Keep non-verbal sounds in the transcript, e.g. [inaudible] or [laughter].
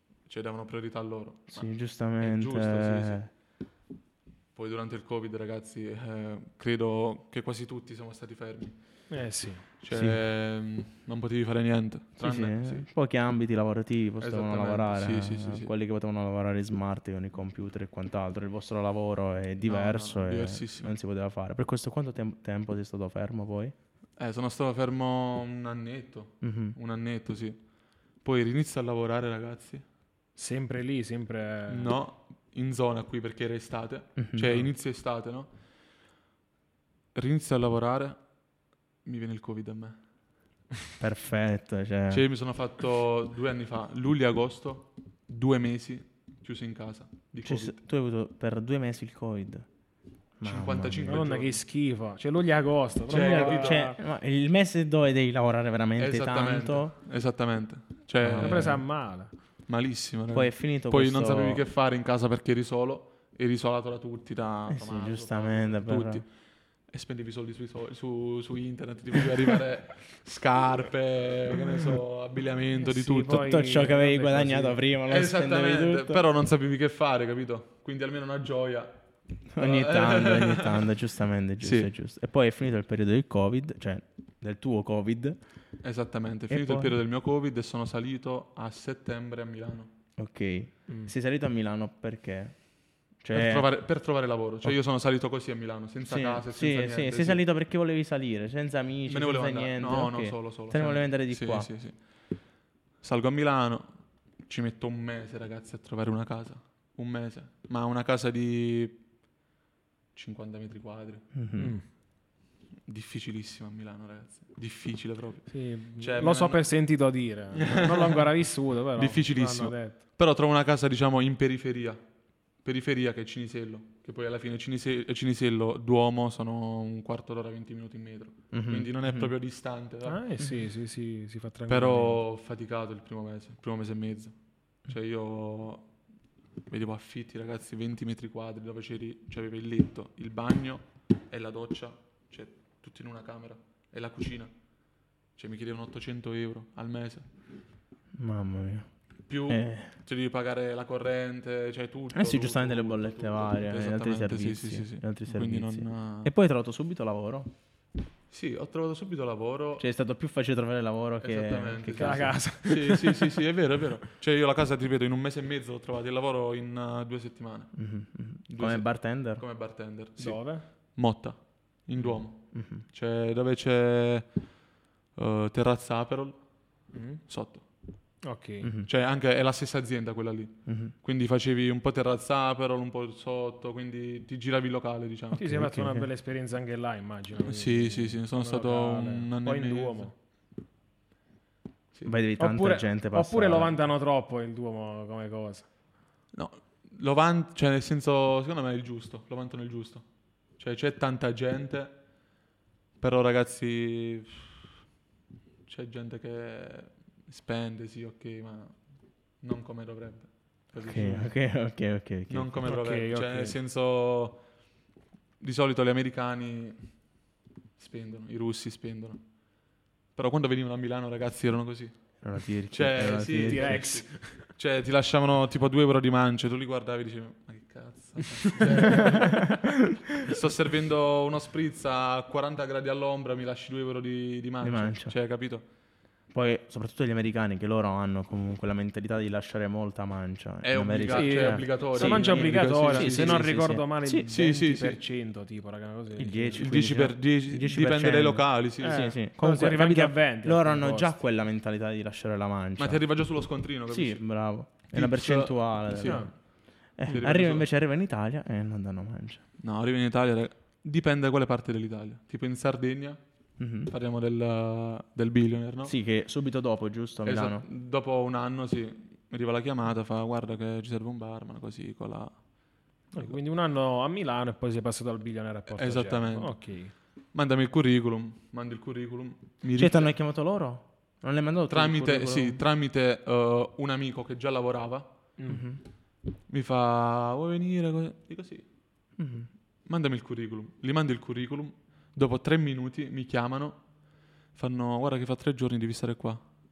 cioè davano priorità a loro. Ma Sì, giustamente. eh, giusto, sì, poi durante il Covid, ragazzi, eh, credo che quasi tutti siamo stati fermi. Eh sì. Cioè, Sì. mh, non potevi fare niente. Sì, sì, tranne- sì. eh, Pochi ambiti lavorativi potevano Esattamente, lavorare, sì, sì, sì, eh, sì. quelli che potevano lavorare in smart con i computer e quant'altro. Il vostro lavoro è diverso no, no, e diversissimo. non si poteva fare. Per questo quanto tem- tempo sei stato fermo poi? Eh, sono stato fermo un annetto, Mhm. un annetto, sì. Poi rinizio a lavorare, ragazzi. Eh. Sempre lì, sempre... No, in zona qui perché era estate, cioè Mm-hmm. Mhm. inizio estate, no? Rinizio a lavorare, mi viene il Covid a me. Perfetto, cioè, Cioè, io mi sono fatto due anni fa, luglio e agosto, due mesi chiuso in casa di cioè, Covid. tu hai avuto per due mesi il Covid. Mamma 55 Madonna, giorni. che schifo. Cioè, l'Uglia Agosto. Cioè, proprio- capito? Cioè, ma il mese dove devi lavorare veramente Esattamente. tanto, Esattamente. Cioè, Ah, L'ho presa a male. malissimo. raga. poi è finito Poi questo... non sapevi che fare in casa perché eri solo. Eri solato da tutti, da Eh sì, Tommaso, giustamente, da tutti. però. E spendevi soldi sui sol- su, su internet, ti poteva arrivare [laughs] scarpe, che ne so, abbigliamento, Eh di sì, tutto. poi- Tutto ciò che avevi vabbè, guadagnato così. prima, lo spendevi Esattamente, tutto. però non sapevi che fare, capito? Quindi almeno una gioia. Ogni [laughs] Però- tanto, ogni tanto, giustamente, giusto, Sì. giusto. E poi è finito il periodo del Covid, cioè del tuo Covid. Esattamente, è E finito il poi? periodo del mio Covid e sono salito a settembre a Milano. Ok. Mm. Sei salito a Milano perché? Cioè... Per, trovare, per trovare lavoro, cioè io sono salito così a Milano, senza Sì, casa, e sì, senza sì, niente. sei salito perché volevi salire, senza amici, Me ne senza volevo andare. niente. no, ok. no, solo, solo. Te ne solo. volevi andare di Sì, qua. sì, sì. Salgo a Milano, ci metto un mese, ragazzi, a trovare una casa. Un mese. Ma una casa di 50 metri quadri. Mhm. Mm. Difficilissima a Milano, ragazzi. Difficile proprio. Sì, Cioè, lo me so ne- per sentito [laughs] dire, non l'ho ancora vissuto, però. Difficilissimo. l'hanno detto. Però trovo una casa, diciamo, in periferia. Periferia che è Cinisello. Che poi alla fine Cinise- Cinisello, Duomo, sono un quarto d'ora, 20 minuti in metro. Mhm. Quindi non è Mhm. proprio distante. va. Ah, eh, sì, sì, sì, si fa tranquillo. Però ho faticato il primo mese, il primo mese e mezzo. Cioè io vedevo affitti, ragazzi, 20 metri quadri dove c'eri, c'avevi il letto, il bagno e la doccia, cioè tutto in una camera e la cucina. Cioè mi chiedevano 800 euro al mese. Mamma mia. Più Eh. ti devi pagare la corrente, cioè tutto. Eh sì, tutto, giustamente le tutto, bollette tutto, varie, tutto, gli altri esattamente, servizi. Sì, sì, sì, sì. gli altri Quindi servizi. non- eh, E poi hai trovato subito lavoro? Sì, ho trovato subito lavoro. Cioè è stato più facile trovare lavoro che, Esattamente, che sì. La casa. casa. Sì, sì, sì, sì, è vero, è vero. Cioè io la casa, ti ripeto, in un mese e mezzo ho trovato il lavoro in eh, due settimane. Mhm, mhm. Due Come se- bartender? Come bartender, sì. Dove? Motta, in Duomo. Mhm. Cioè, dove c'è eh, Terrazza Aperol, Mm. sotto. Ok. Mhm, Cioè, anche è la stessa azienda quella lì. mhm. Quindi facevi un po' Terrazza Aperol, un po' sotto, quindi ti giravi il locale, diciamo. Sì, si è fatto ok, una ok. bella esperienza anche là, immagino. quindi, Sì, sì, sì, sono come stato locale. un anno Poi e in mezzo. Duomo. Sì. Vai, devi tanta Oppure, gente passare. oppure lo vantano troppo il Duomo come cosa. No, lo van- cioè nel senso, secondo me è il giusto, lo vantano il giusto. Cioè c'è tanta gente, però ragazzi, c'è gente che spende, sì, ok, ma non come dovrebbe. capisci? Ok, ok, ok, ok. ok. Non come Ok, dovrebbe. Cioè ok. nel senso, di solito gli americani spendono, i russi spendono. Però quando venivano a Milano ragazzi erano così. Allora, tirchi, Cioè, allora, sì, tirchi. sì, Eh, T-Rex. sì. Cioè, ti lasciavano tipo 2 euro di mance, tu li guardavi e dicevi, ma che cazzo? [laughs] Mi sto servendo uno spritz a 40 gradi all'ombra, mi lasci 2 euro di, di mance. Di mancia. Cioè, capito? [laughs] Poi, soprattutto gli americani, che loro hanno comunque la mentalità di lasciare molta mancia. È, In obbliga- America- Sì, cioè, eh. è obbligatorio. Sì, la mancia sì, obbligatoria, sì, sì, se sì, non sì, ricordo sì. male il Sì, sì, sì, sì. 20%, tipo, raga, una cosa del Il genere. 10, Il 10 per 10, 10%. dipende dai locali, sì. Eh, sì, sì. sì. Però si arriva anche capito? a 20 Loro alcuni hanno già posti. quella mentalità di lasciare la mancia. Ma ti arriva già sullo scontrino, Sì, capisci? bravo. È Tips- una percentuale. Sì. della- No. Eh, Ti arriva arriva già- invece arriva in Italia e non danno mancia. No, arrivi in Italia, rag- dipende da quale parte dell'Italia. Tipo in Sardegna, Mhm. parliamo del, del billionaire, no? Sì, che subito dopo, giusto? A Esatto, Milano. Dopo un anno, sì, mi arriva la chiamata, fa guarda che ci serve un barman, così, con la... Ok, Quindi un anno a Milano e poi sei passato al billionaire a Porto Esattamente. Cervo. Ok. Mandami il curriculum, mando il curriculum. Mi Cioè, ri- ti hanno chiamato loro? Non le hai mandato tu il tramite, curriculum? sì, tramite eh, un amico che già lavorava, Mm. Mhm. mi fa vuoi venire? Così- Dico sì, Mhm. mandami il curriculum. Gli mando il curriculum, dopo tre minuti mi chiamano, fanno guarda che fa tre giorni devi stare qua.